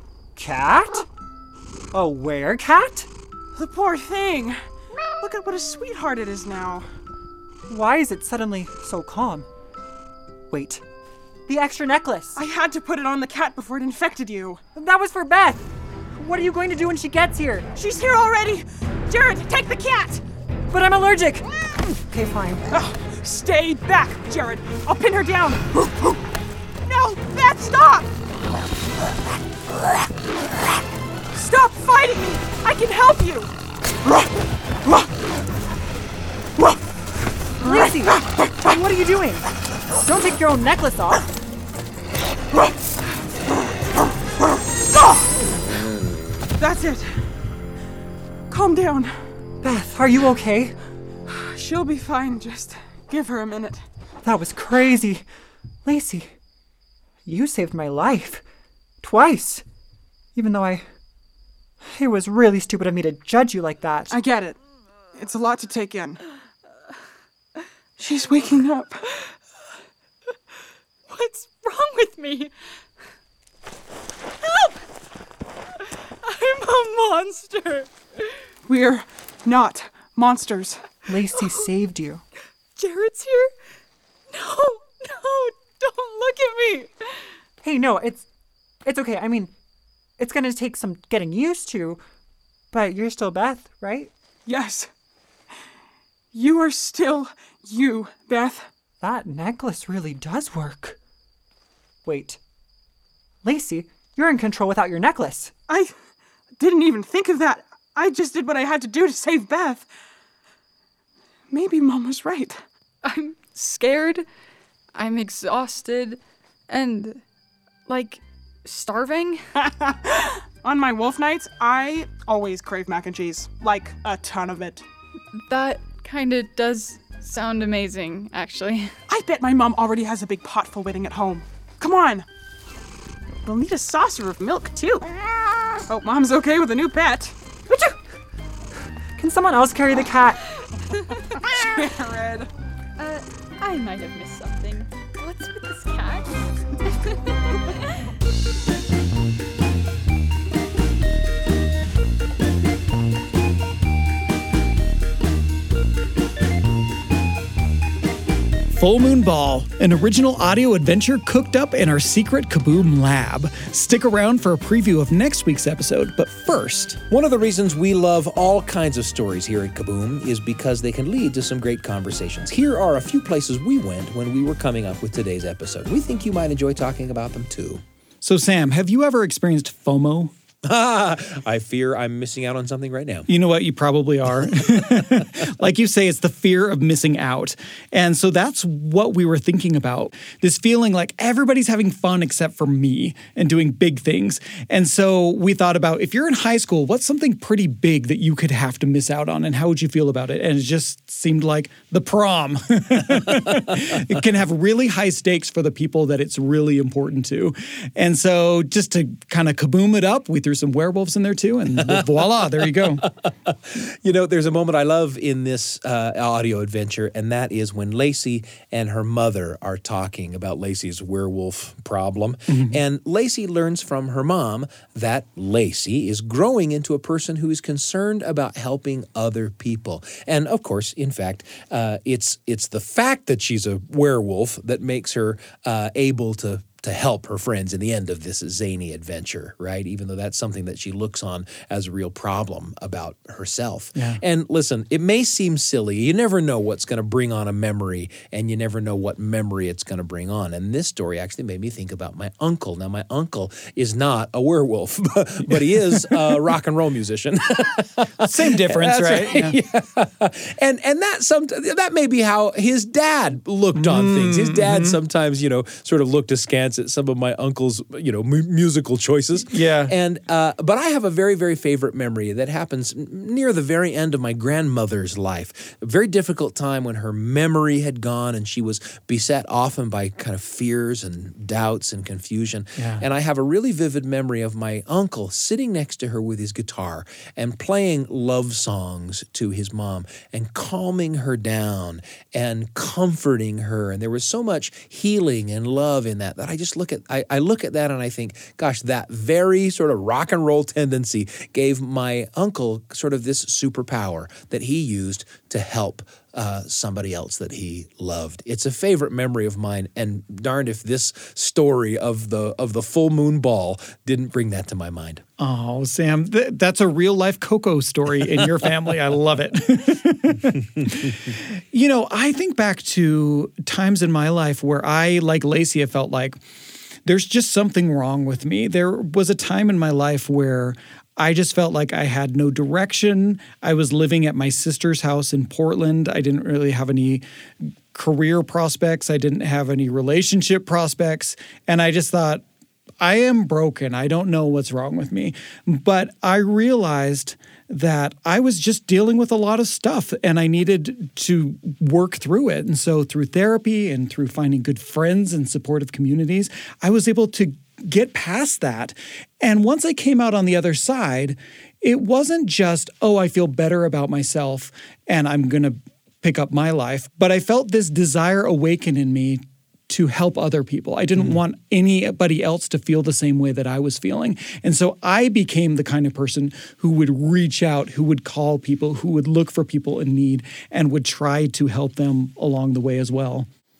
cat? A werecat? The poor thing. Look at what a sweetheart it is now. Why is it suddenly so calm? Wait, the extra necklace. I had to put it on the cat before it infected you. That was for Beth. What are you going to do when she gets here? She's here already. Jared, take the cat. But I'm allergic. Okay, fine. Oh, stay back, Jared. I'll pin her down. No, Beth, stop! Stop fighting me! I can help you! Lacy, what are you doing? Don't take your own necklace off. That's it. Calm down. Beth, are you okay? She'll be fine. Just give her a minute. That was crazy. Lacy, you saved my life. Twice. Even though I. It was really stupid of me to judge you like that. I get it. It's a lot to take in. She's waking up. What's wrong with me? Help! I'm a monster. We're not monsters. Lacy saved you. Jared's here? No, no, don't look at me. Hey, no, it's it's okay. I mean, it's gonna take some getting used to, but you're still Beth, right? Yes. You are still you, Beth. That necklace really does work. Wait. Lacy, you're in control without your necklace. I didn't even think of that. I just did what I had to do to save Beth. Maybe Mom was right. I'm scared. I'm exhausted. And, like, starving. On my wolf nights, I always crave mac and cheese. Like, a ton of it. That kind of does sound amazing, actually. I bet my mom already has a big pot for waiting at home. Come on. We'll need a saucer of milk, too. Oh, mom's okay with a new pet. Can someone else carry the cat? Jared. Uh, I might have missed something. What's with this cat? Full Moon Ball, an original audio adventure cooked up in our secret Kaboom lab. Stick around for a preview of next week's episode, but first, One of the reasons we love all kinds of stories here at Kaboom is because they can lead to some great conversations. Here are a few places we went when we were coming up with today's episode. We think you might enjoy talking about them too. so Sam, have you ever experienced FOMO? I fear I'm missing out on something right now. You know what? You probably are. like you say, it's the fear of missing out. And so that's what we were thinking about this feeling like everybody's having fun except for me and doing big things. And so we thought about if you're in high school, what's something pretty big that you could have to miss out on? And how would you feel about it? And it just seemed like the prom. it can have really high stakes for the people that it's really important to. And so just to kind of kaboom it up, we threw some werewolves in there too. And voila, there you go. You know, there's a moment I love in this uh, audio adventure, and that is when Lacy and her mother are talking about Lacy's werewolf problem. And Lacy learns from her mom that Lacy is growing into a person who is concerned about helping other people. And of course, in fact, uh, it's it's the fact that she's a werewolf that makes her uh, able to to help her friends in the end of this zany adventure, right? Even though that's something that she looks on as a real problem about herself. Yeah. And listen, it may seem silly. You never know what's going to bring on a memory, and you never know what memory it's going to bring on. And this story actually made me think about my uncle. Now, my uncle is not a werewolf, but he is a rock and roll musician. Same difference, right? right. Yeah. And and that some that may be how his dad looked on things. His dad mm-hmm. sometimes, you know, sort of looked askance glance at some of my uncle's, you know, mu- musical choices. Yeah. And uh, but I have a very very favorite memory that happens near the very end of my grandmother's life. A very difficult time when her memory had gone and she was beset often by kind of fears and doubts and confusion. Yeah. And I have a really vivid memory of my uncle sitting next to her with his guitar and playing love songs to his mom and calming her down and comforting her. And there was so much healing and love in that that I just look at I, I look at that and I think, gosh, that very sort of rock and roll tendency gave my uncle sort of this superpower that he used to help uh, somebody else that he loved. It's a favorite memory of mine, and darned if this story of the of the full moon ball didn't bring that to my mind. Oh, Sam, th- that's a real life Coco story in your family. I love it. you know, I think back to times in my life where I, like Lacy, felt like there's just something wrong with me. There was a time in my life where I just felt like I had no direction. I was living at my sister's house in Portland. I didn't really have any career prospects, I didn't have any relationship prospects. And I just thought, I am broken. I don't know what's wrong with me. But I realized that I was just dealing with a lot of stuff and I needed to work through it. And so, through therapy and through finding good friends and supportive communities, I was able to get past that. And once I came out on the other side, it wasn't just, oh, I feel better about myself and I'm going to pick up my life, but I felt this desire awaken in me to help other people. I didn't mm-hmm. want anybody else to feel the same way that I was feeling. And so I became the kind of person who would reach out, who would call people, who would look for people in need and would try to help them along the way as well.